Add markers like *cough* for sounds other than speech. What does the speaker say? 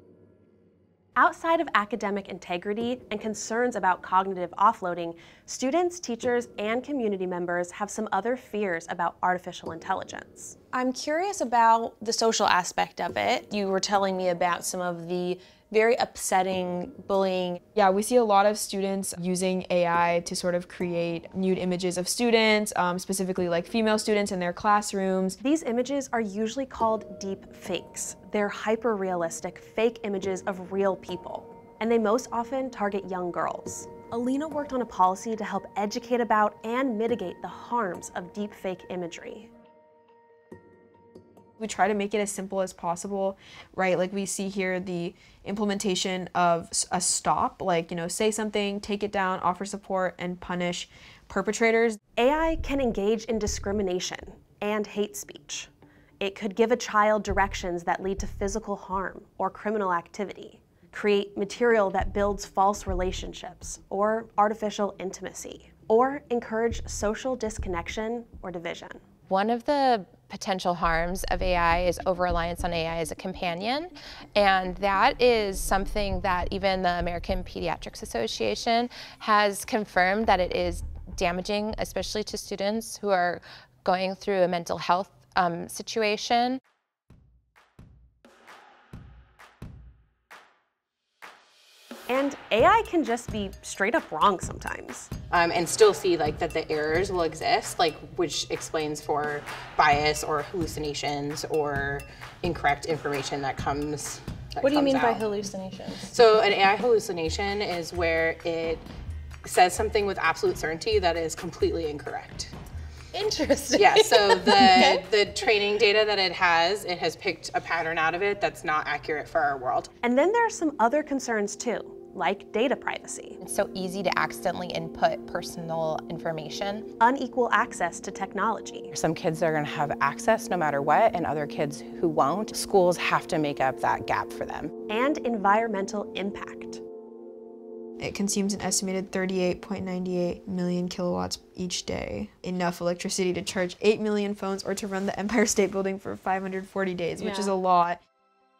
Outside of academic integrity and concerns about cognitive offloading, students, teachers, and community members have some other fears about artificial intelligence. I'm curious about the social aspect of it. You were telling me about some of the very upsetting bullying. Yeah, we see a lot of students using AI to sort of create nude images of students, um, specifically like female students in their classrooms. These images are usually called deep fakes. They're hyper-realistic, fake images of real people. And they most often target young girls. Alina worked on a policy to help educate about and mitigate the harms of deepfake imagery. We try to make it as simple as possible, right? Like we see here the implementation of a stop, like, you know, say something, take it down, offer support, and punish perpetrators. AI can engage in discrimination and hate speech. It could give a child directions that lead to physical harm or criminal activity, create material that builds false relationships or artificial intimacy, or encourage social disconnection or division. One of the potential harms of AI is over-reliance on AI as a companion. And that is something that even the American Pediatrics Association has confirmed that it is damaging, especially to students who are going through a mental health um, situation. And AI can just be straight up wrong sometimes. Um, and still see like that the errors will exist, like which explains for bias or hallucinations or incorrect information that comes. That what do you mean out. by hallucinations? So an AI hallucination is where it says something with absolute certainty that is completely incorrect. Interesting. Yeah, so *laughs* the okay. the training data that it has, it has picked a pattern out of it that's not accurate for our world. And then there are some other concerns too, like data privacy. It's so easy to accidentally input personal information. Unequal access to technology. Some kids are going to have access no matter what, and other kids who won't. Schools have to make up that gap for them. And environmental impact. It consumes an estimated 38.98 million kilowatts each day, enough electricity to charge 8 million phones or to run the Empire State Building for 540 days, which yeah. is a lot.